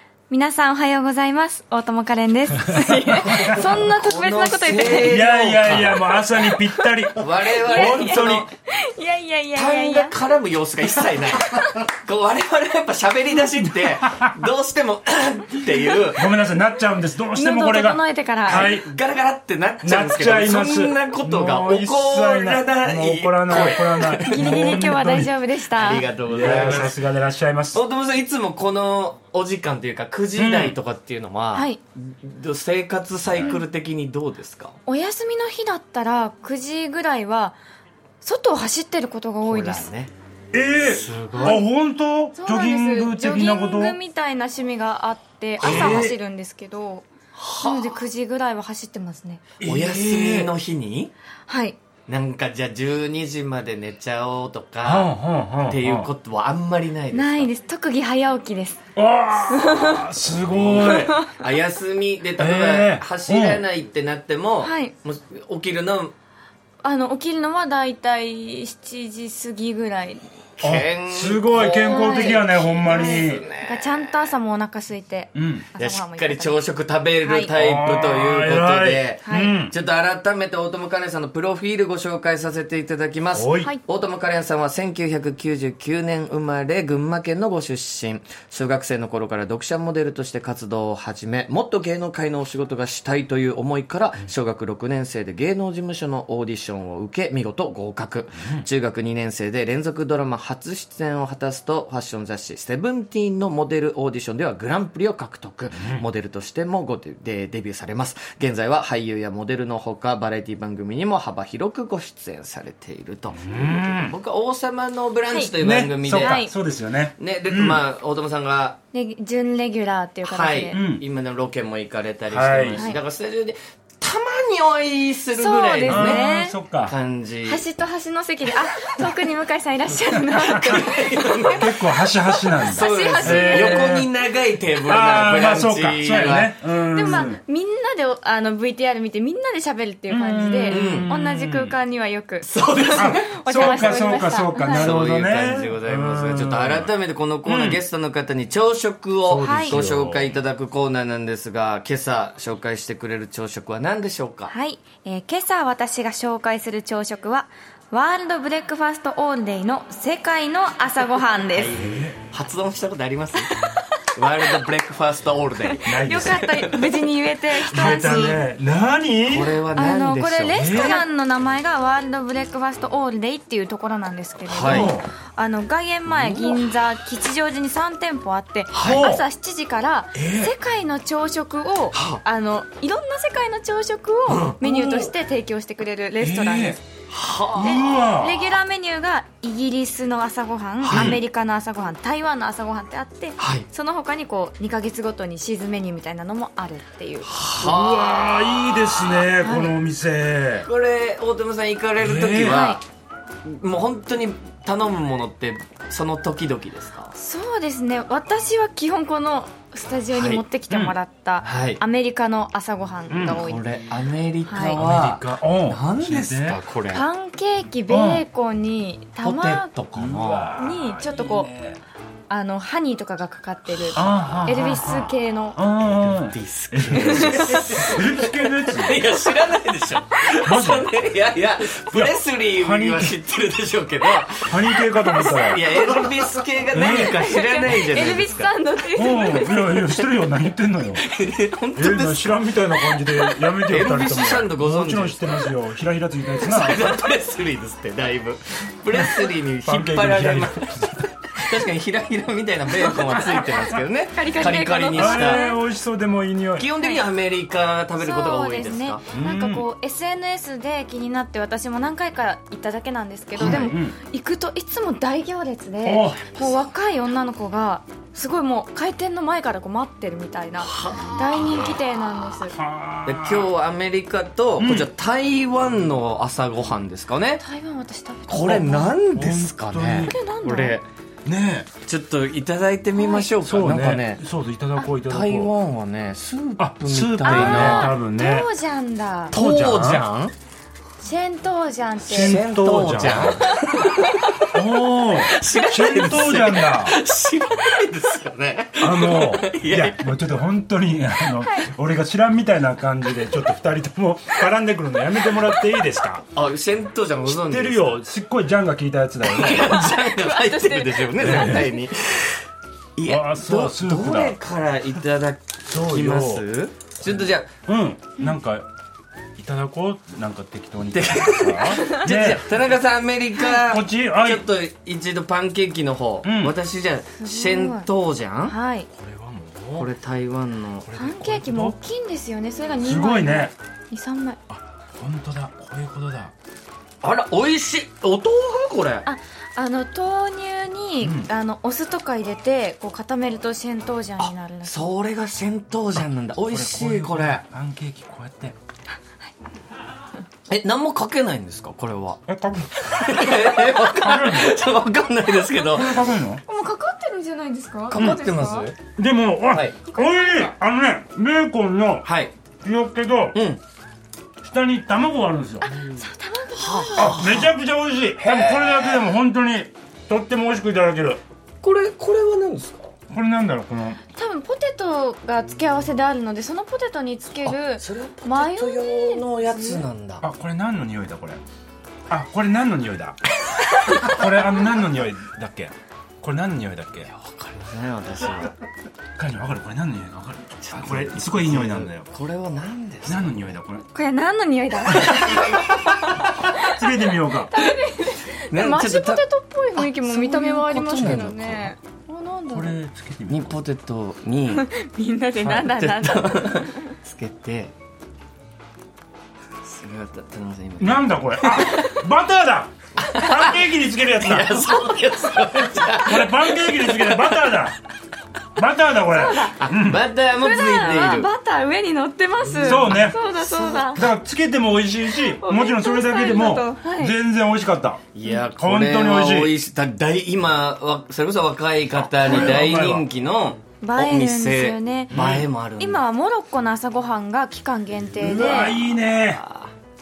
皆さんおはようございます。大友カレンです。そんな特別なこと言ってないいやいやいやもう朝にぴったり本我々当にいやいやいやいや痰いがや。絡む様子が一切ない こう我々やっぱ喋り出 しってどうしても っていうごめんなさいなっちゃうんですどうしても喉こをれが整えてから。はいガラガラってなっちゃうんですけなっちゃいどますそんなことがもう起一こ切らないなもうい怒らない怒らない ギリギリ今日は大丈夫でした。ありがとうごいざいやまさすすがでいらっしゃいます大友さんいつもこのお時間というか9時台とかっていうのは、うんはいど生活サイクル的にどうですか、お休みの日だったら、9時ぐらいは、外を走ってることが多いです。ほらねええあ本当ジそうョなギンんグです的なこジョギンとグみたいな趣味があって朝走るんですけど、なので9時ぐらいは走ってますねお休みの日にはいなんかじゃあ12時まで寝ちゃおうとはんか、はんはんはんっていうことはあんまりないですかないです特技早起きですわあす ごいあ休みで例ええーば走らないってなっても,、はいもう起きるのあの起きるのは大体7時過ぎぐらい健あ康すごい健康的やねほんまにちゃんと朝もお腹空いて、うんじゃあし朝ごはんもっいかただりいて朝食食べるタイプということで、はいうんちょっと改めて大友カレンさんのプロフィールご紹介させていただきます。おいはい大友カレンさんは1999年生まれ、群馬県のご出身。小学生の頃から読者モデルとして活動を始め、もっと芸能界のお仕事がしたいという思いから、小学6年生で芸能事務所のオーディションを受け、見事合格。中学2年生で連続ドラマ初出演を果たすと、ファッション雑誌、セブンティーンのモデルオーディションではグランプリを獲得。モデルとしてもごででデビューされます。現在は俳優やモデルのほか、バラエティ番組にも幅広くご出演されているということで。僕は王様のブランチという番組ねで、そうかはいそうですよねね、で、まあ、大友さんが、で準レギュラーっていう形はで、い、ん今のロケも行かれたりしてますし、はいだからスタジオで、たまにお会いするぐらいそうのですねね、あーそっか感じ。端と端の席であ遠くに向井さんいらっしゃるなって結構端々なんだ そうです端々横に長いテーブルなあブあまランあチそうかそうやはねうんでもまあ、みんなでおあの VTR 見てみんなで喋るっていう感じで同じ空間にはよくそうですね。お邪そう魔しておかりまそうかしたそうかはいなるそほういどうね感じでございますうが、んちょっと改めてこのコーナー、ゲストの方に朝食をごはい紹介いただくコーナーなんですが、今朝紹介してくれる朝食は何でしょうかはい、えー今朝私が紹介する朝食はワールドブレックファストオールデイの世界の朝ごはんです、発音したことあります ワールドブレックファーストオールデイ。ないでよすかった無事に言えて一言え安た心、ね何これはあ何のでしこょれうレストランの名前がワールドブレックファストオールデイっていうところなんですけれども、はいあの外苑前銀座吉祥寺に3店舗あって、い朝7時から世界の朝食を、あのいろんな世界の朝食をメニューとして提供してくれるレストランです、はレギュラーメニューがイギリスの朝ごはん、アメリカの朝ごはん台湾の朝ごはんってあって、はいその他にこう2ヶ月ごとにシーズンメニューみたいなのもあるっていううわーいいですねこのお店これ、大友さん行かれるときは、もう本当に頼むものって、その時々ですかそうですね私は基本このスタジオに持ってきてもらった、はいうんアメリカの朝ごはんが多い、これ、アメリカアは、メリカうん何ですかこれ。パンケーキベーコンにポテ卵トかなにちょっとこうあのハニーとかがかかってるあーはーはーエルビス系のあディスケあ。エルビス系のやついや、知らないでしょ。マジでいやいや、プレスリーは知ってるでしょうけど、いハニー系かと思ったら。や、エルビス系が何か知らないじゃなエいでルビすスか。サンドっていううん、いやいや、してるよ、何言ってんのよ。本え当でなす。知らんみたいな感じでやめてよ、エルビスサンドご存知もちろん知ってますよ。ひらひらついたやつ な。プレスリーですって、だいぶ。プレスリーに引っ張られます。確かにヒラヒラみたいなベーコンはついてますけどね。カリカリベーコンのにしあた。れ、美味しそうでもいい匂い。基本的にはアメリカ食べることが多そういんでですすねか。なんかこう SNS で気になって私も何回か行っただけなんですけど、でも行くといつも大行列でおこう若い女の子がすごいもう開店の前からこう待ってるみたいな大人気店なんですあで今日はアメリカと、こちら台湾の朝ごはんですかね。台湾私食べたこれ何ですかねこれなんだこーれねちょっといただいてみましょうえ。か、そうなんかねね。そうでいただこう、いただこう。台湾はねスーあ、プスープみね、たいな多分ねト。ージャンだトージャンシェントージャンってシェントージャンおお、シェン知らないですトージャンだ。知らないですよねあの、いいやや、もうちょっと本当に、あの、俺が知らんみたいな感じで、ちょっと二人とも絡んでくるのやめてもらっていいですかあシェントージャンご知存っ知てでするよ、すっごいジャンが効いたやつだよ ね。ジャンが入ってるでしょうね絶対にいやあそうどスープどだれからいただそうきまよ。すちょっとじゃうん、なんか、いただこうなんか適 当に。ねあじゃあじゃあ田中さんアメリカこっちはいちょっと一度パンケーキの方ん私じゃあシェントージャンはいこれはもう、これ台湾のこれパンケーキも大きいんですよねそれが2枚すごいね。 23枚本当だ、こういうことだ。あら美味しいお豆腐これああの豆乳に、あのお酢とか入れてこう固めるとシェントージャンになるんですそれが戦闘じゃんなんだ美味しいこれパンケーキこうやって。え何もかけないんですかこれはえ、食べる えわかんないちょっとわかんないですけどか食べるのもうかかってるんじゃないですかかってます でも、あ、はいおいしいあのね、ベーコンのはい塩気と、うん下に卵があるんですよ。そう卵あ、めちゃくちゃ美味しい。でもこれだけでも本当に、とっても美味しくいただける。これこれは何ですかこれなんだろう、この。多分ポテトが付け合わせであるのでそのポテトにつけるそれはマポヨテトネ用のやつなんだあ、これ何の匂いだ、これ。あ、これ何の匂いだ。 これ、あの、何の匂いだっけ。これ何の匂いだっけ。わかる。ね私はかる、わかる、これ何の匂いだ、わかる。あ、これ、すごいいい匂いなんだよ。 これは何ですか何の匂いだ、これ。これ何の匂いだつけてみようか。 ねマッちシょュっとポたテトっぽい雰囲気も見た目はありますそけうどいうことなねこれなんだころうれ、つけてみにようか。ポテトにみんなで なんだなんだつけてすごい田中さん今なんだこれあバターだパンケーキにつけるやつだそうですよこれパンケーキにつけるバターだバターだこれだあバターもついていあるバター上に乗ってますそうねそうだそうだからつけても美味しいしお弁当もちろんそれだけでスタイルもだとはい全然美味しかったいや、こ本れ当に美は味しい美味しい。だ大今わ、それこそ若い方に大人気の映えるおんです店。よね映えもあるんだ。今はモロッコの朝ごはんが期間限定うでわいいね